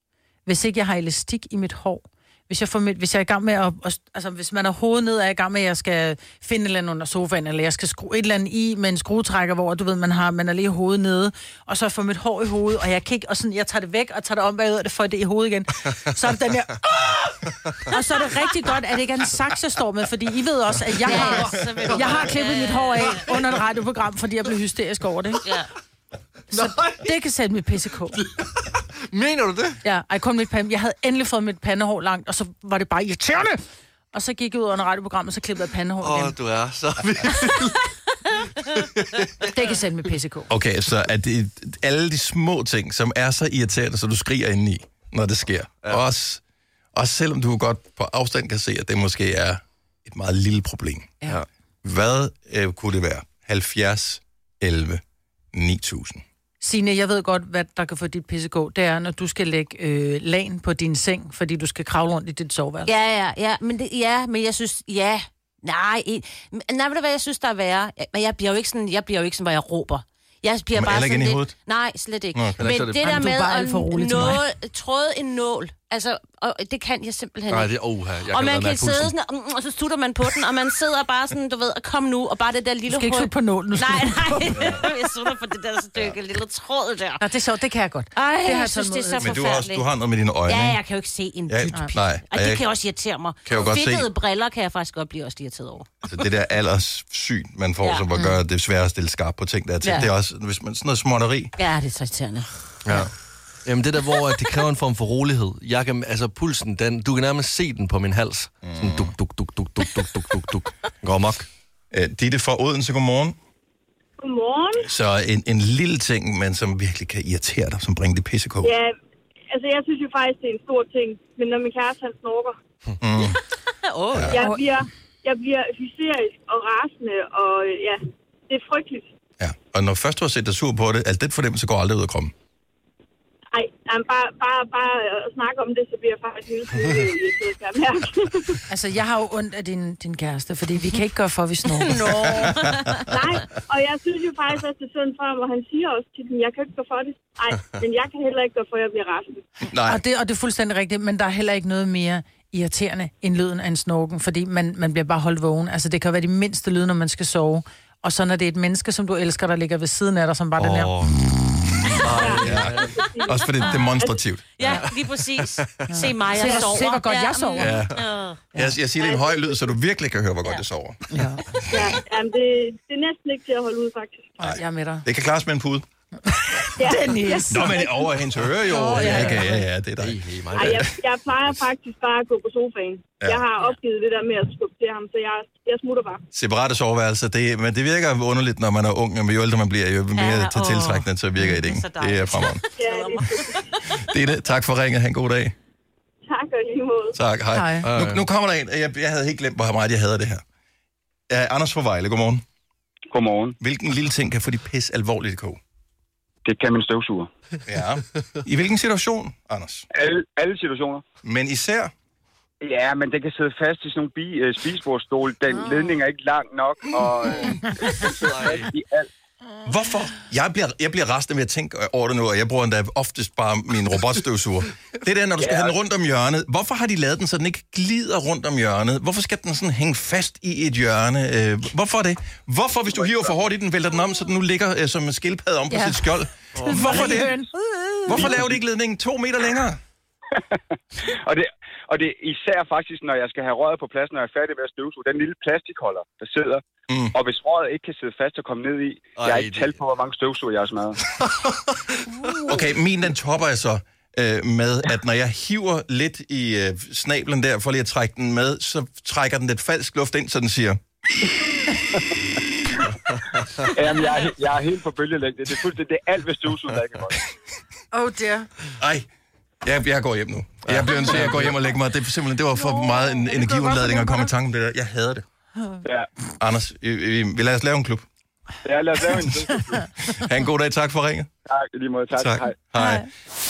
Hvis ikke jeg har elastik i mit hår, hvis jeg, får mit, hvis jeg er i gang med at, at- altså hvis man er hovedet ned, er jeg i gang med, at jeg skal finde et eller andet under sofaen, eller jeg skal skrue et eller andet i med en skruetrækker, hvor du ved, man har, man er lige hovedet nede, og så får mit hår i hovedet, og jeg kan ikke, og sådan, jeg tager det væk, og tager det om bagud, og det får det i hovedet igen. Så er det den der, "Åh!" og så er det rigtig godt, at det ikke er en saks, jeg står med, fordi I ved også, at jeg Ja, har, så vil du jeg har godt. klippet mit hår af under et radioprogram, fordi jeg blev hysterisk over det. ikke? Ja. Det kan sætte mit PCK. Mener du det? Ja, ej, kun mit pande. Jeg havde endelig fået mit pandehår langt, og så var det bare irriterende. Og så gik jeg ud under radioprogrammet, og så klippede jeg pandehår Åh, oh. oh, igen. du er så... Det kan sætte med PCK. Okay, så er det alle de små ting, som er så irriterende, så du skriger indeni, når det sker. Ja. Også, også selvom du godt på afstand kan se, at det måske er et meget lille problem. Ja. Hvad øh, kunne det være? 70, 11, 9000. Signe, jeg ved godt, hvad der kan få dit PCK. Det er, når du skal lægge øh, lagen på din seng, fordi du skal kravle rundt i dit soveværelse. Ja. Ja, ja, ja, men, det, ja, men jeg synes, ja, nej, i- men- nej, ved du hvad, jeg synes, der er værre, men jeg bliver jo ikke sådan, jeg bliver jo ikke sådan, hvor jeg råber. Jeg bliver Men bare heller ikke sådan ind i lidt, hovedet? Nej, slet ikke. Nå, Nå, heller men så er det det- der Jamen, du er bare alt for med rolig at til mig. noget, tråde en nål, Altså, og det kan jeg simpelthen Nej, ikke. det er oha. Jeg og allerede man kan mærke sidde pulsen. sådan, mm, og så sutter man på den, og man sidder bare sådan, du ved, og kom nu, og bare det der lille Du skal ikke hul. sutte på nålen, du skal Nej, sutte på nej, jeg sutter på det der stykke ja. lille tråd der. Nå, det er sjovt, det kan jeg godt. Ej, har det jeg jeg synes, det er så tålmodighed Men du forfærdeligt. har, også, du har noget med dine øjne, Ja, ikke? jeg kan jo ikke se en Ja, dyt. nej. Og Og jeg- det kan også irritere mig. Kan jeg jo godt se. Fedtede briller kan jeg faktisk godt blive også irriteret over. Altså, det der alderssyn, man får, ja. Ja. Mm. som at gøre det svære at stille skarp på ting, der er til. Ja. Ja. Det er også, hvis man sådan noget småtteri. Ja, det er så irriterende. Ja. Jamen det der, hvor at det kræver en form for rolighed. Jeg kan, altså pulsen, den, du kan nærmest se den på min hals. Sådan duk, duk, duk, duk, duk, duk, duk, duk, duk. Den Går mok. Øh, Ditte fra Odense, godmorgen. Godmorgen. Så en, en lille ting, men som virkelig kan irritere dig, som bringer det pissekog. Ja, altså jeg synes jo faktisk, det er en stor ting, men når min kæreste han snorker, Åh, ja. jeg bliver, jeg bliver hysterisk og rasende, og øh, ja, det er frygteligt. Ja. Og når først du har set dig sur på det, altså den fornemmelse går aldrig ud af kroppen. Ej, nej, men bare, bare, bare øh, at snakke om det, så bliver jeg faktisk hele tiden øh, irriteret, kan jeg mærke. Altså, jeg har jo ondt af din, din kæreste, fordi vi kan ikke gøre for, at vi snorker. Nå. Nej, og jeg synes jo faktisk, at det er synd for ham, og han siger også til dem, jeg kan ikke gå for det. Nej, men jeg kan heller ikke gå for, at jeg bliver rasende. Nej, Og det, og det er fuldstændig rigtigt, men der er heller ikke noget mere irriterende end lyden af en snorken, fordi man, man bliver bare holdt vågen. Altså, det kan være de mindste lyde, når man skal sove. Og så når det er et menneske, som du elsker, der ligger ved siden af dig, som bare oh. den her... Åh, også fordi det er demonstrativt. ja, lige præcis. Se mig, jeg Se, hvor- sover. se, hvor godt jeg mm, sover. øh. Jeg, jeg siger det i en høj lyd, så du virkelig kan høre, hvor godt det sover. Ja, jamen, det, det er næsten ikke til at holde ud, faktisk. Ej, jeg er med dig. Det kan klares med en pude. Dennis! Nå, men over hendes øre jo. Nå, ja, ja, ja, ja, ja, det er dig. hey, Ej, mig. jeg, jeg plejer faktisk bare at gå på sofaen. Ja. Ja. Jeg har opgivet det der med at skubbe til ham, så jeg, jeg smutter bare. Separate soveværelser, det, men det virker underligt, når man er ung, men jo ældre man bliver, jo mere Ja, ja, til åh. tiltrækkende, så virker det ikke. så Det dejligt. er fremragende. Ja, det er, fedt. Det er det. Tak for ringet. Ha' en god dag. tak og i lige måde. Tak. Hej. Hej. Nu, nu kommer der en. Jeg, jeg havde helt glemt, hvor meget jeg hader det her. Uh, Anders fra Vejle, godmorgen. Godmorgen. Hvilken lille ting kan få dit pis alvorligt i kog? Det kan min støvsuger. Ja. I hvilken situation, Anders? Alle, alle situationer. Men især, Ja, men den kan sidde fast i sådan nogle bi, øh, spisbordstol. Den oh. ledning er ikke lang nok, og øh, den sidder fast i alt. hvorfor? Jeg bliver, jeg bliver rastet med at tænke over det nu, og jeg bruger endda oftest bare min robotstøvsuger. Det der, når du skal Ja. have den rundt om hjørnet. Hvorfor har de lavet den, så den ikke glider rundt om hjørnet? Hvorfor skal den sådan hænge fast i et hjørne? Øh, hvorfor det? Hvorfor, hvis du hiver for hårdt i den, vælter den om, så den nu ligger øh, som en skildpadde om på Ja. sit skjold? Hvorfor det? Hvorfor laver de ikke ledningen to meter længere? Og det, og det er især faktisk, når jeg skal have røret på plads, når jeg er færdig med at støvsuge. Den lille plastikholder, der sidder. Mm. Mm. Og hvis røret ikke kan sidde fast og komme ned i, Ej, jeg har Ej, ikke det- talt på, hvor mange støvsuger jeg har smadret. Okay, min den topper jeg så øh, med, at når jeg hiver lidt i øh, snablen der, for lige at trække den med, så trækker den lidt falsk luft ind, så den siger, Jamen, jeg, er, he- jeg er helt på bølgelængde. Det er fuldstændig det er alt ved støvsuger, der ikke er godt. Oh dear. ej, jeg, jeg går hjem nu. Jeg bliver nødt til at gå hjem og lægge mig. Det, er simpelthen, det var for Nå, meget en energiudladning at komme i tanke om det der. Jeg hader det. Ja. Anders, øh, øh, vi lader os lave en klub. ja, lad os lave en støvsuger. Ha' en god dag. Tak for ringet. Tak, i lige måde. Tak. Tak. Hej. Hej.